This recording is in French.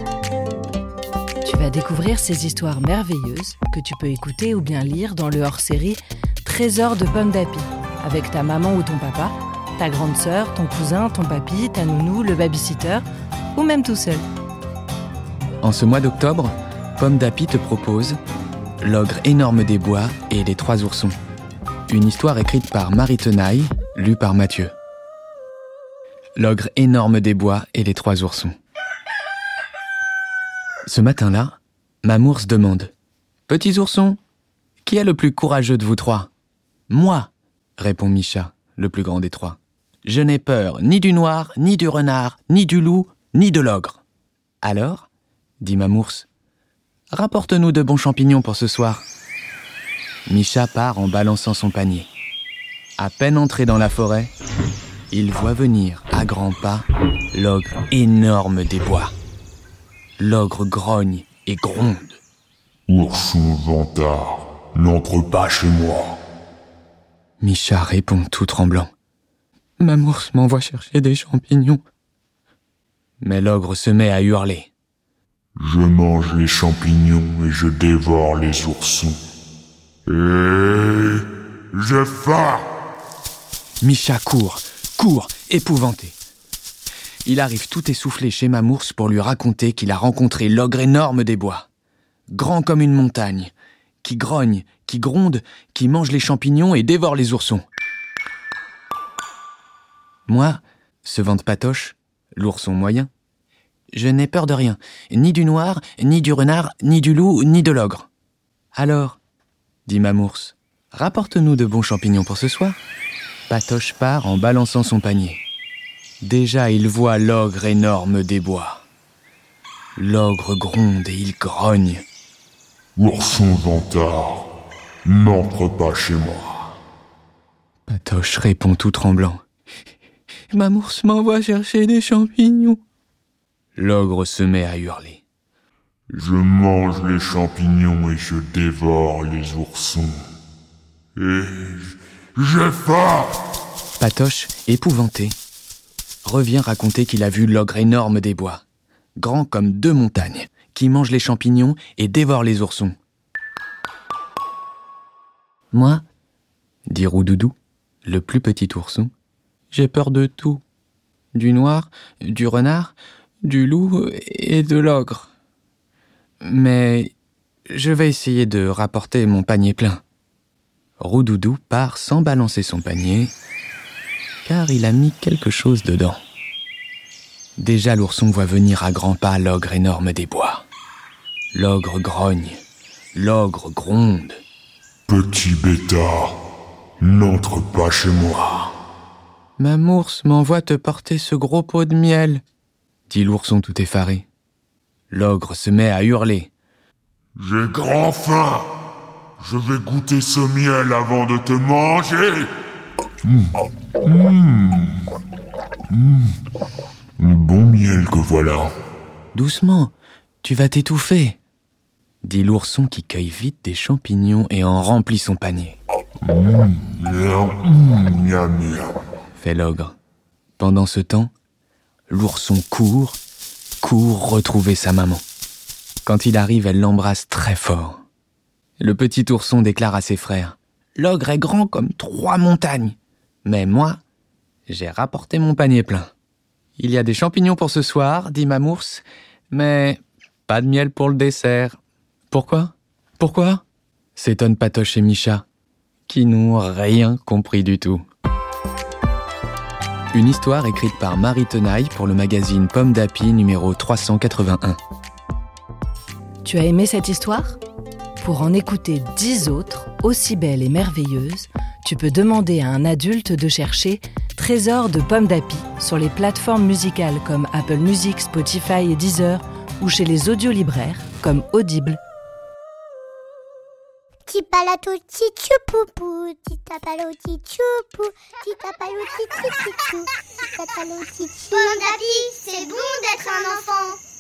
Tu vas découvrir ces histoires merveilleuses que tu peux écouter ou bien lire dans le hors-série Trésors de Pomme d'Api, avec ta maman ou ton papa, ta grande sœur, ton cousin, ton papy, ta nounou, le babysitter, ou même tout seul. En ce mois d'octobre, Pomme d'Api te propose L'ogre énorme des bois et les trois oursons. Une histoire écrite par Marie Tenaille, lue par Mathieu. L'ogre énorme des bois et les trois oursons. Ce matin-là, Mamours demande Petits oursons, qui est le plus courageux de vous trois? Moi, répond Micha, le plus grand des trois. Je n'ai peur ni du noir, ni du renard, ni du loup, ni de l'ogre. Alors, dit Mamours, Rapporte-nous de bons champignons pour ce soir. Micha part en balançant son panier. À peine entré dans la forêt, il voit venir à grands pas l'ogre énorme des bois. L'ogre grogne et gronde. Ourson vantard, n'entre pas chez moi. Micha répond tout tremblant. Mamours m'envoie chercher des champignons. Mais l'ogre se met à hurler. Je mange les champignons et je dévore les oursons. Et j'ai faim Micha court, court, épouvanté. Il arrive tout essoufflé chez Mamours pour lui raconter qu'il a rencontré l'ogre énorme des bois. Grand comme une montagne, qui grogne, qui gronde, qui mange les champignons et dévore les oursons. Moi, se vante Patoche, l'ourson moyen, je n'ai peur de rien, ni du noir, ni du renard, ni du loup, ni de l'ogre. Alors, dit Mamours, rapporte-nous de bons champignons pour ce soir. Patoche part en balançant son panier. Déjà il voit l'ogre énorme des bois. L'ogre gronde et il grogne. Ourson vantard, n'entre pas chez moi. Patoche répond tout tremblant. Mamours m'envoie chercher des champignons. L'ogre se met à hurler. Je mange les champignons et je dévore les oursons. Et j'ai faim Patoche, épouvanté, revient raconter qu'il a vu l'ogre énorme des bois, grand comme deux montagnes, qui mange les champignons et dévore les oursons. Moi, dit Roudoudou, le plus petit ourson, j'ai peur de tout. Du noir, du renard, du loup et de l'ogre. Mais je vais essayer de rapporter mon panier plein. Roudoudou part sans balancer son panier, car il a mis quelque chose dedans. Déjà l'ourson voit venir à grands pas l'ogre énorme des bois. L'ogre grogne, l'ogre gronde. Petit bêta, n'entre pas chez moi. Mamours m'envoie te porter ce gros pot de miel, dit l'ourson tout effaré. L'ogre se met à hurler. J'ai grand faim. Je vais goûter ce miel avant de te manger. Mmh. Mmh. Bon miel que voilà. Doucement, tu vas t'étouffer, dit l'ourson qui cueille vite des champignons et en remplit son panier. Mmh. Miam, fait l'ogre. Pendant ce temps, L'ourson court, court retrouver sa maman. Quand il arrive, elle l'embrasse très fort. Le petit ourson déclare à ses frères L'ogre est grand comme trois montagnes. Mais moi, j'ai rapporté mon panier plein. Il y a des champignons pour ce soir, dit Mamours, mais pas de miel pour le dessert. Pourquoi? Pourquoi? S'étonnent Patoche et Micha, qui n'ont rien compris du tout. Une histoire écrite par Marie Tenaille pour le magazine Pomme d'Api numéro 381. Tu as aimé cette histoire? Pour en écouter dix autres, aussi belles et merveilleuses, tu peux demander à un adulte de chercher Trésor de Pomme d'Api sur les plateformes musicales comme Apple Music, Spotify et Deezer ou chez les audiolibraires comme Audible Tipalato tichupupu, titapalo tichupu, titapalo tichupu, titapalo tichupu. Bon c'est bon d'être un enfant.